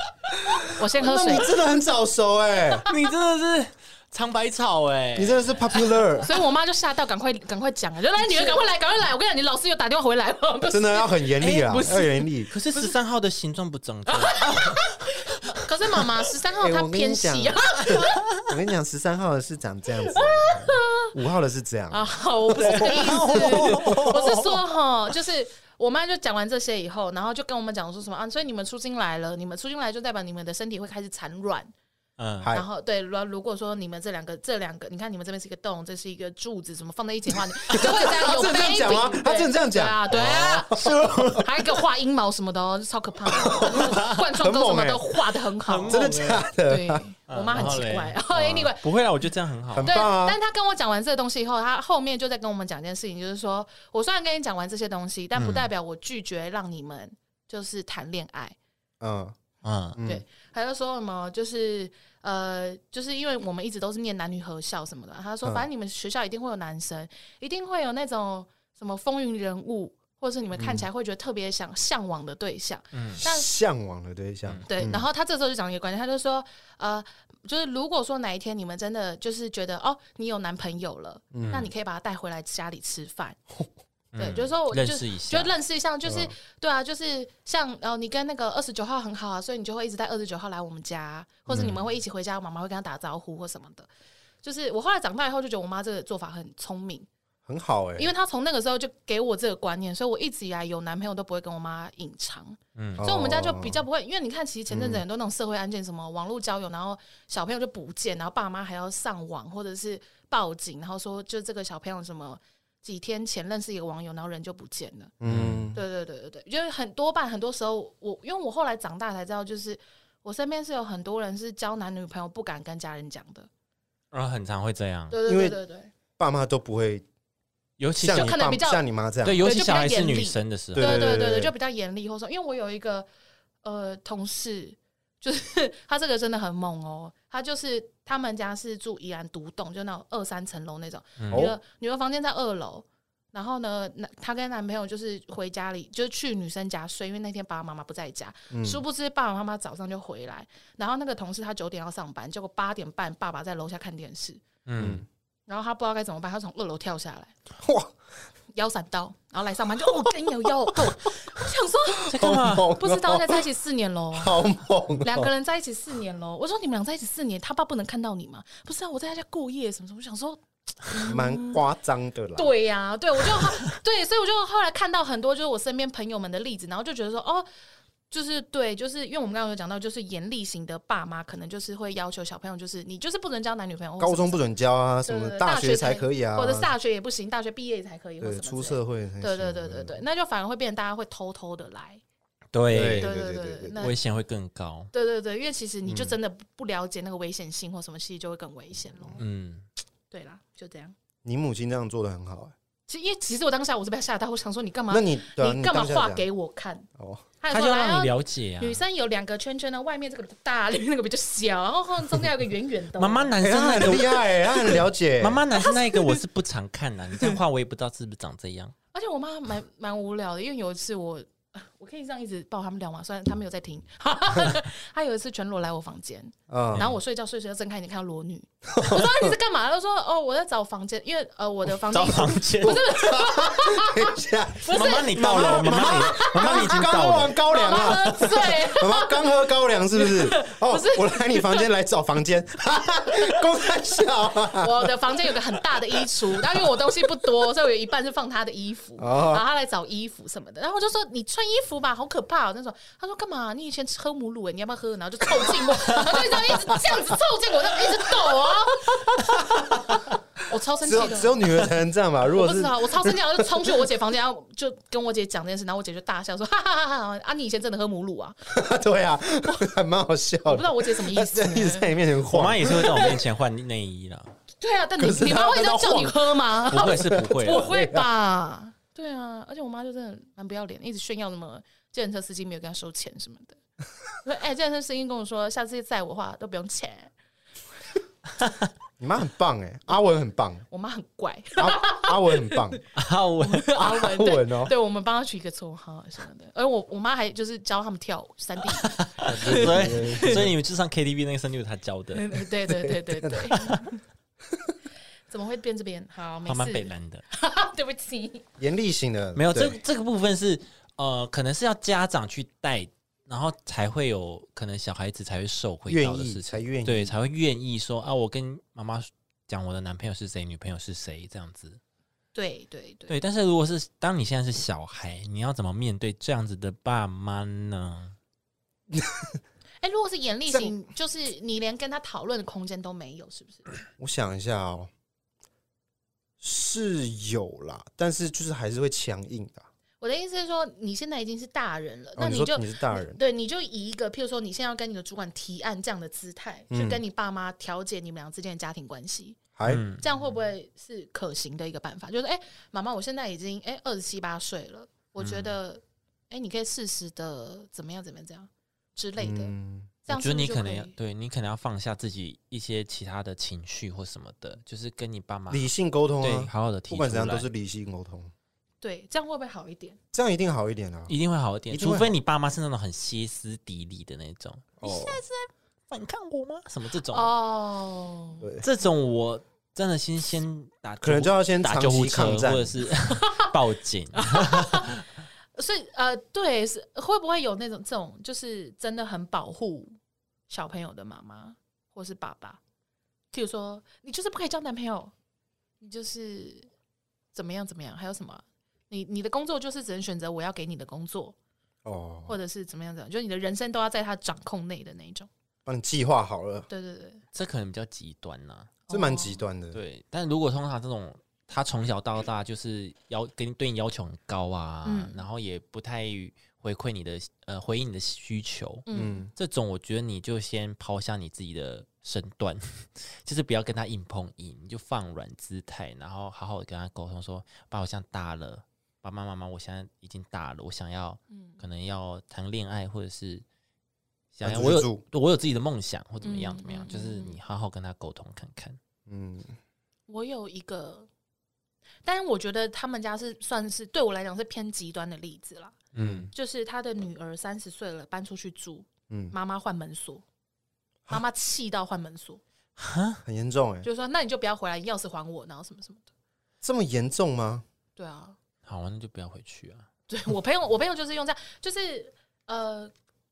我先喝那水你，真的很早熟哎，你真的是尝百草哎、你真的是 popular，所以我妈就吓到，赶快赶快讲啊，就来女儿赶快来，赶快来！我跟你讲，你老师又打电话回来了，真的要很严厉啊，哎不是要严厉。可是十三号的形状不 正常，可是妈妈十三号哎她我跟偏你讲细啊，我跟你讲，十三号的是长这 样子，五号的是这样。啊，我不是这个意思，我是说哈，就是我妈就讲完这些以后，然后就跟我们讲说什么啊，所以你们出京来了，你们出京来就代表你们的身体会开始产卵，嗯，嗨然后对，然后如果说你们这两个这两个，你看你们这边是一个洞，这是一个柱子，怎么放在一起的话，你就会这样有 他真的这样 baby，讲 吗哦对他真的这样讲对啊，对啊， 还有一个画阴毛什么的哦，超可怕 的，灌很双沟什猛么欸都画的很好，真的假的？对我妈很奇怪，然 后 anyway，不会啦，我觉得这样很好很。对，棒啊但他跟我讲完这个东西以后，他后面就在跟我们讲一件事情，就是说我虽然跟你讲完这些东西，但不代表我拒绝让你们就是谈恋爱。嗯嗯，嗯，对他就说什么，就是呃，就是因为我们一直都是念男女合校什么的，他说嗯反正你们学校一定会有男生，一定会有那种什么风云人物，或者是你们看起来会觉得特别想向往的对象。但嗯向往的对象。对，然后他这时候就讲一个观点，他就说，呃，就是如果说哪一天你们真的就是觉得哦，你有男朋友了，那你可以把他带回来家里吃饭。对，嗯就是说我就认识一下就认识一下，就是、对啊，就是像呃，你跟那个二十九号很好啊，所以你就会一直带二十九号来我们家，或者你们会一起回家，妈妈会跟他打招呼或什么的。就是我后来长大以后就觉得我妈这个做法很聪明，很好哎，因为她从那个时候就给我这个观念，所以我一直以来有男朋友都不会跟我妈隐藏。哦所以我们家就比较不会，因为你看，其实前阵子很多那种社会案件，什么网络交友，然后小朋友就不见，然后爸妈还要上网或者是报警，然后说就这个小朋友什么几天前认识一个网友，然后人就不见了。嗯对对对对对，因为很多半很多时候，我因为我后来长大才知道，就是我身边是有很多人是交男女朋友不敢跟家人讲的。然后很常会这样，对因对为对对对爸妈都不会尤其像就你可能爸比较像你妈这样。对，尤对其就比较小孩是严厉女生的时候，对对对对对就比较严厉，或者说，因为我有一个呃同事， 就是他这个真的很猛哦，他就是他们家是住宜兰独栋，就那种二三层楼那种，哦嗯女儿女儿房间在二楼，然后呢，那她跟男朋友就是回家里，就是去女生家睡，因为那天爸爸妈妈不在家。嗯殊不知爸爸妈妈早上就回来，然后那个同事他九点要上班，结果八点半爸爸在楼下看电视，嗯，然后他不知道该怎么办，他从二楼跳下来，哇，腰闪到，然后来上班就哦，跟有 腰痛，我想说在干好嘛？猛哦，不知道在在一起四年喽。好猛哦，两个人在一起四年喽，我说你们俩在一起四年，他爸不能看到你吗？不是啊，我在他家过夜什么什么，我想说蛮夸张的啦。对呀、对我就 对，所以我就后来看到很多就是我身边朋友们的例子，然后就觉得说，哦，就是对，就是因为我们刚刚有讲到，就是严厉型的爸妈可能就是会要求小朋友，就是你就是不能交男女朋友，高中不准教啊，什对么对对大大学才才可以啊，或者是大学也不行，大学毕业才可以，或者对什么之类出的。社会才行，对对对嗯对对，那就反而会变成大家会偷偷的来，对对，对对对对对那危险会更高。对对对，因为其实你嗯就真的不了解那个危险性或什么，其实就会更危险咯。嗯，对啦，就这样。你母亲这样做的很好、欸其实因为其实我当下我是被他吓到，我想说你干嘛那？你对啊、你干嘛当下画讲给我看？哦？他还他说就来让啊你了解啊。女生有两个圈圈呢，外面这个比较大， 里面那个比较小，然后后面中间有个圆圆的。哦妈妈，男哎、生他那很个，厉害、欸，他很了解、妈妈男生那一个我是不常看的。你 这样画我也不知道是不是长这 样。而且我妈蛮蛮无聊的，因为有一次我。啊我可以这样一直抱他们聊嘛，虽然他们有在听。 他有一次全裸来我房间，嗯，然后我睡觉睡睡，睁开眼睛看到裸女， 我说啊你在干嘛？他说哦我在找房间，因为呃我的房间找房间，等一下，妈妈你到了，妈妈你妈妈你已经刚喝到了，完高粱妈妈 了。喝醉，妈妈刚喝高粱是不是？哦，不是我来你房间来找房间，哈哈，公开笑 啊！我的房间有个很大的衣橱，但因为我东西不多，所以我有一半是放他的衣服，哦然后他来找衣服什么的，然后我就说你穿衣服吧，好可怕哦那种。他说干嘛？你以前吃喝母乳哎，你要不要喝？然后就凑近 我，然后就这样一直这样子凑近我，然后一直抖啊，我超生只气有只有的。女儿才能这样吧？如我果不是知道，我超生气，我就冲去我姐房间，然后就跟我姐讲这件事，然后我姐就大笑说：“哈哈哈哈啊，你以前真的喝母乳啊？对啊，还蛮好笑我不知的。道我姐什么意她思 这。样一直在啊你面前我晃妈，也是会在我面前换内衣啦。对啊，但你可是你她妈会这样叫你喝 吗？不会是不会啦，不会吧？对啊，而且我妈就真的蛮不要脸，一直炫耀什么计程车司机没有跟她收钱什么的。 说哎，计程车司机跟我说，下次载我的话都不用钱。你妈很棒哎，阿文很棒，我妈很 怪，阿阿文很棒，啊，我阿文阿文对哦对我们帮她取一个绰号什么的。而我我妈还就是教他们跳舞三 D， 所以所以你们去上 KTV 那个声就是他教的， 对对 对对对。 怎么会变这边？好，没他蛮北事，南的。 对不起。严厉型的 没有这对这个部分是呃，可能是要家长去带，然后才会有可能小孩子才会受惠愿到的意事情，才愿意，对，才会愿意说啊，我跟妈妈讲我的男朋友是谁，女朋友是谁这样子。对对对，对，但是如果是当你现在是小孩，你要怎么面对这样子的爸妈呢？哎，如果是严厉这型，就是你连跟他讨论的空间都没有，是不是？我想一下哦，是有啦，但是就是还是会强硬的啊。我的意思是说，你现在已经是大人了，哦，那你就说你是大人，对，你就以一个譬如说，你现在要跟你的主管提案这样的姿态，去嗯跟你爸妈调解你们俩之间的家庭关系，还嗯，这样会不会是可行的一个办法？就是，哎、妈妈，我现在已经哎二十七八岁了，我觉嗯得，哎、你可以适时的怎么样怎么样这样之类的，嗯，这我样觉得是不你是就可可能要以对你可能要放下自己一些其他的情绪或什么的，就是跟你爸妈理性沟通对啊，好好的提不出管怎样来都是理性沟通，对，这样会不会好一点？这样一定好一点啊。一定会好一点，一定会除好非你爸妈是那种很歇斯底里的那种，哦，反抗我吗？什么这种？哦，对，这种我真的先先打，可能就要先打长救护期车抗或战，者 是报警。 所以呃，对，是会不会有那种这种就是真的很保护小朋友的妈妈或是爸爸？譬如说，你就是不可以交男朋友，你就是怎么样怎么样，还有什么啊？你你的工作就是只能选择我要给你的工作，哦，或者是怎么样怎么样，就是你的人生都要在他掌控内的那一种。帮你计划好了，对对对，这可能比较极端呐、这嗯蛮极端哦的。对，但如果通常这种他从小到大就是要跟对你要求很高啊，嗯然后也不太回馈你的呃回应你的需求，哦。嗯，嗯，这种我觉得你就先抛下你自己的身段， 就是不要跟他硬碰硬，你就放软姿态，然后好好的跟他沟通说，爸，我现在大了，爸爸妈妈，我现在已经大了，我想要，嗯可能要谈恋爱，或者是想要搬出我去有住我有自己的梦想或怎么样嗯怎么样，嗯就是嗯嗯你好好跟他沟通看看。嗯，我有一个但是我觉得他们家是算是对我来讲是偏极端的例子啦，嗯，就是他的女儿三十岁了，搬出去住，嗯，妈妈换门锁，妈妈气到换门锁，哈，很严重哎、就是说那你就不要回来，钥匙还我，然后什么什么的。这么严重吗？对 啊，好啊，那就不要回去啊。对我朋友，我朋友就是用这样，就是呃，